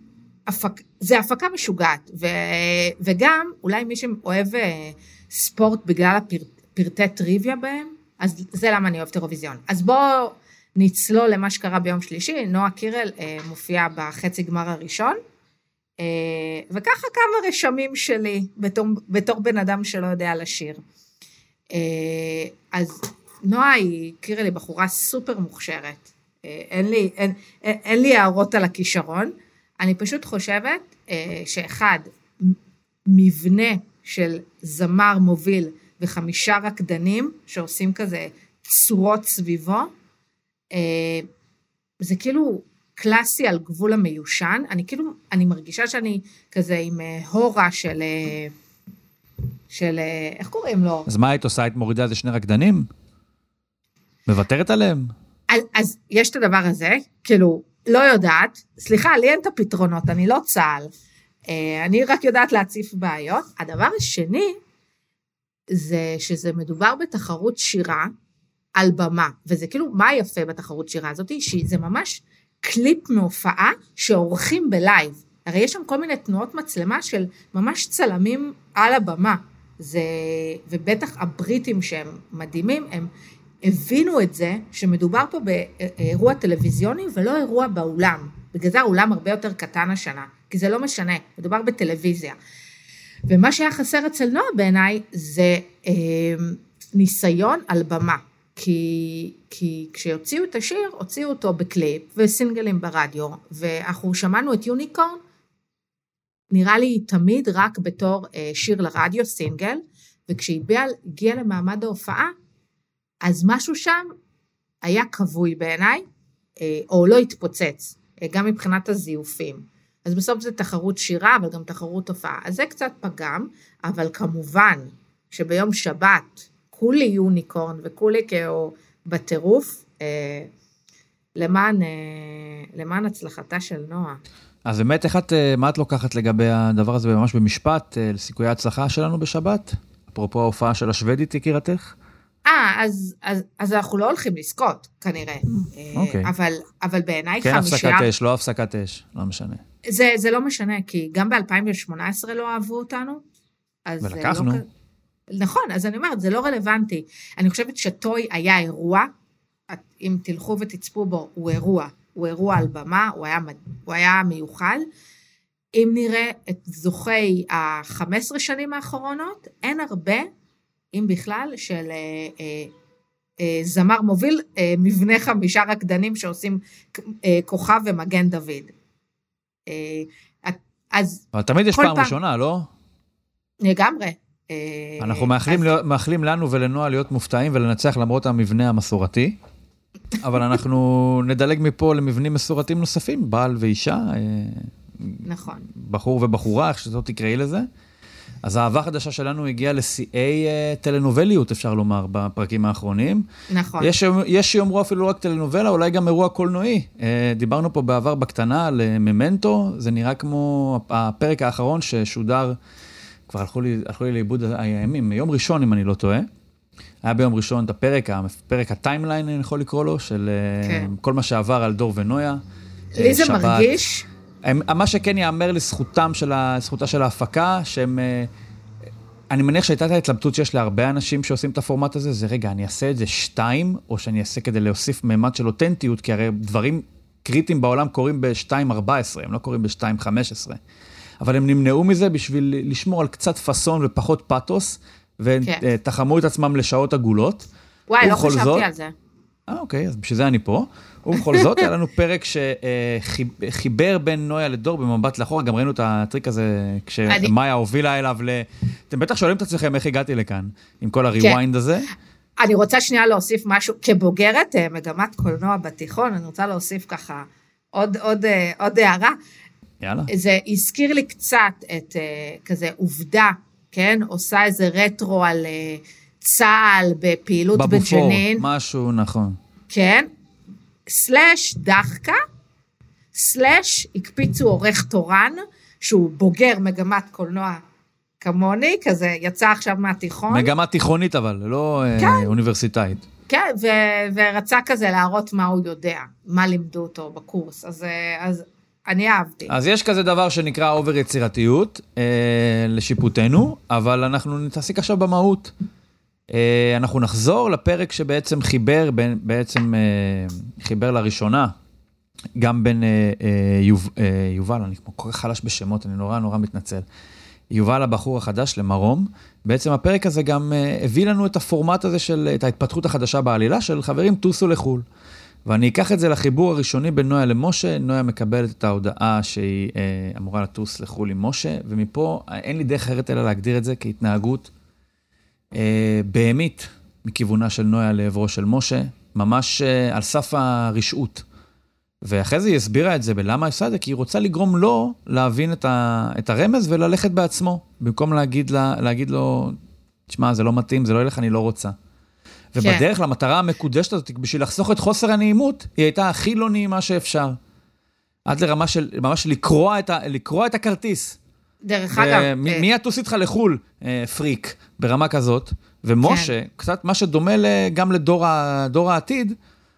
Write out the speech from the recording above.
הפק, זה הפקה משוגעת, ו, וגם אולי מי שאוהב אה, ספורט בגלל הפרטי טריוויה בהם, אז זה למה אני אוהבת אירוויזיון. אז בואו נצלול למה שקרה ביום שלישי, נועה קירל מופיעה בחצי גמר הראשון, וככה כמה רשמים שלי בתור, בתור בן אדם שלא יודע לשיר. אז נועה היא, הכירה לי בחורה סופר מוכשרת. אה, אין לי, אין, אין, אין לי הערות על הכישרון. אני פשוט חושבת אה, שאחד, מבנה של זמר מוביל וחמישה רקדנים שעושים כזה צורות סביבו, אה, זה כאילו קלאסי על גבול המיושן. אני כאילו, אני מרגישה שאני כזה עם הורה של... של, איך קוראים לו? אז מה היית עושה? היית מורידה איזה שני רקדנים? מוותרת עליהם? אז, אז יש את הדבר הזה, כאילו, לא יודעת, סליחה, לי אין את הפתרונות, אני לא צה"ל. אה, אני רק יודעת להציף בעיות. הדבר השני, זה שזה מדובר בתחרות שירה על במה, וזה כאילו, מה יפה בתחרות שירה הזאת? שזה ממש קליפ מהופעה שעורכים בלייב. הרי יש שם כל מיני תנועות מצלמה של ממש צלמים על הבמה. זה, ובטח הבריטים שהם מדהימים, הם הבינו את זה שמדובר פה באירוע טלוויזיוני ולא אירוע באולם. בגלל זה האולם הרבה יותר קטן השנה, כי זה לא משנה, מדובר בטלוויזיה. ומה שהיה חסר אצל נועה בעיניי זה אה, ניסיון על במה. כי, כי כשהוציאו את השיר, הוציאו אותו בקליפ וסינגלים ברדיו, ואנחנו שמענו את יוניקורן, נראה לי תמיד רק בתור אה, שיר לרדיו, סינגל, וכשהיא הגיעה למעמד ההופעה, אז משהו שם היה כבוי בעיניי, אה, או לא התפוצץ, אה, גם מבחינת הזיופים. אז בסוף זה תחרות שירה, אבל גם תחרות הופעה. אז זה קצת פגם, אבל כמובן שביום שבת כולי יוניקורן וכולי כאילו בטירוף, אה, למען, למען הצלחתה של נועה. אז באמת, איך את, מה את לוקחת לגבי הדבר הזה ממש במשפט, לסיכויי ההצלחה שלנו בשבת? אפרופו ההופעה של השוודית, יקירתך? אה, אז, אז, אז אנחנו לא הולכים לזכות, כנראה. אוקיי. אבל, אבל בעיניי כן חמישייה... כן הפסקת אש, לא הפסקת אש, לא משנה. זה, זה לא משנה, כי גם ב-2018 לא אהבו אותנו. ולקחנו. לא... נכון, אז אני אומרת, זה לא רלוונטי. אני חושבת שטוי היה אירוע, אם תלכו ותצפו בו, הוא אירוע. הוא אירוע על במה, הוא היה, הוא היה מיוחד. אם נראה את זוכי ה-15 שנים האחרונות, אין הרבה אם בכלל, של אה, אה, אה, זמר מוביל מבנה חמישה רקדנים שעושים כוכב ומגן דוד. אז אבל תמיד יש פעם פעם- ראשונה, לא? לגמרי. אנחנו מאחלים, אז- להיות, מאחלים לנו ולנועה להיות מופתעים ולנצח למרות המבנה המסורתי, אבל אנחנו נדלג מפה למבנים מסורתיים נוספים, בעל ואישה, נכון. בחור ובחורה, איך שזאת תקראי לזה. אז האהבה החדשה שלנו הגיעה לשיאי אה, טלנובליות, אפשר לומר, בפרקים האחרונים. נכון. יש, יש שיאמרו אפילו לא רק טלנובלה, אולי גם אירוע קולנועי. אה, דיברנו פה בעבר בקטנה על אה, ממנטו, זה נראה כמו הפרק האחרון ששודר, כבר הלכו לי, הלכו לי לאיבוד הימים, יום ראשון אם אני לא טועה. היה ביום ראשון את הפרק, פרק הטיימליין, אני יכול לקרוא לו, של כן. כל מה שעבר על דור ונויה. לי זה. מרגיש, הם, מה שכן ייאמר לזכותם של ה, זכותה של ההפקה, שהם... אה, אני מניח שהייתה את ההתלבטות שיש להרבה אנשים שעושים את הפורמט הזה, זה רגע, אני אעשה את זה שתיים, או שאני אעשה כדי להוסיף ממד של אותנטיות, כי הרי דברים קריטיים בעולם קורים ב-2.14, הם לא קורים ב-2.15. אבל הם נמנעו מזה בשביל לשמור על קצת פאסון ופחות פאתוס, ותחמו את עצמם לשעות עגולות. וואי, לא חשבתי זאת- על זה. אה, אוקיי, אז בשביל זה אני פה. ובכל זאת, היה לנו פרק שחיבר בין נויה לדור במבט לאחורה, גם ראינו את הטריק הזה כשמאיה הובילה אליו ל... אתם בטח שואלים את עצמכם איך הגעתי לכאן, עם כל הריוויינד הזה. אני רוצה שנייה להוסיף משהו, כבוגרת אה, מגמת קולנוע בתיכון, אני רוצה להוסיף ככה עוד, עוד, אה, עוד הערה. יאללה. זה הזכיר לי קצת את אה, כזה עובדה, כן? עושה איזה רטרו על אה, צה"ל בפעילות בבופור, בג'נין, משהו נכון. כן? סלאש דחקה, סלאש הקפיצו עורך תורן, שהוא בוגר מגמת קולנוע כמוני, כזה יצא עכשיו מהתיכון. מגמה תיכונית אבל, לא אה, כן. אוניברסיטאית. כן, ו- ורצה כזה להראות מה הוא יודע, מה לימדו אותו בקורס, אז, אה, אז אני אהבתי. אז יש כזה דבר שנקרא אובר יצירתיות, אה, לשיפוטנו, אבל אנחנו נתעסק עכשיו במהות. אה, אנחנו נחזור לפרק שבעצם חיבר, בין, בעצם אה, חיבר לראשונה, גם בין אה, יוב, יובל, אני כל כך חלש בשמות, אני נורא נורא מתנצל. יובל הבחור החדש למרום. בעצם הפרק הזה גם הביא לנו את הפורמט הזה של, את ההתפתחות החדשה בעלילה של חברים, טוסו לחו"ל. ואני אקח את זה לחיבור הראשוני בין נויה למשה, נויה מקבלת את ההודעה שהיא אה, אמורה לטוס לחו"ל עם משה, ומפה אין לי דרך אחרת אלא להגדיר את זה כהתנהגות בהמית מכיוונה של נויה לעברו של משה, ממש אה, על סף הרשעות. ואחרי זה היא הסבירה את זה, ולמה היא עושה את זה? כי היא רוצה לגרום לו להבין את, ה, את הרמז וללכת בעצמו, במקום להגיד, לה, להגיד לו, תשמע, זה לא מתאים, זה לא ילך, אני לא רוצה. ובדרך למטרה המקודשת הזאת, בשביל לחסוך את חוסר הנעימות, היא הייתה הכי לא נעימה שאפשר. עד לרמה של ממש לקרוע את, ה, לקרוע את הכרטיס. דרך אגב, אה, מי יטוס איתך לחו"ל, אה, פריק, ברמה כזאת. ומשה, כן. קצת מה שדומה גם לדור העתיד,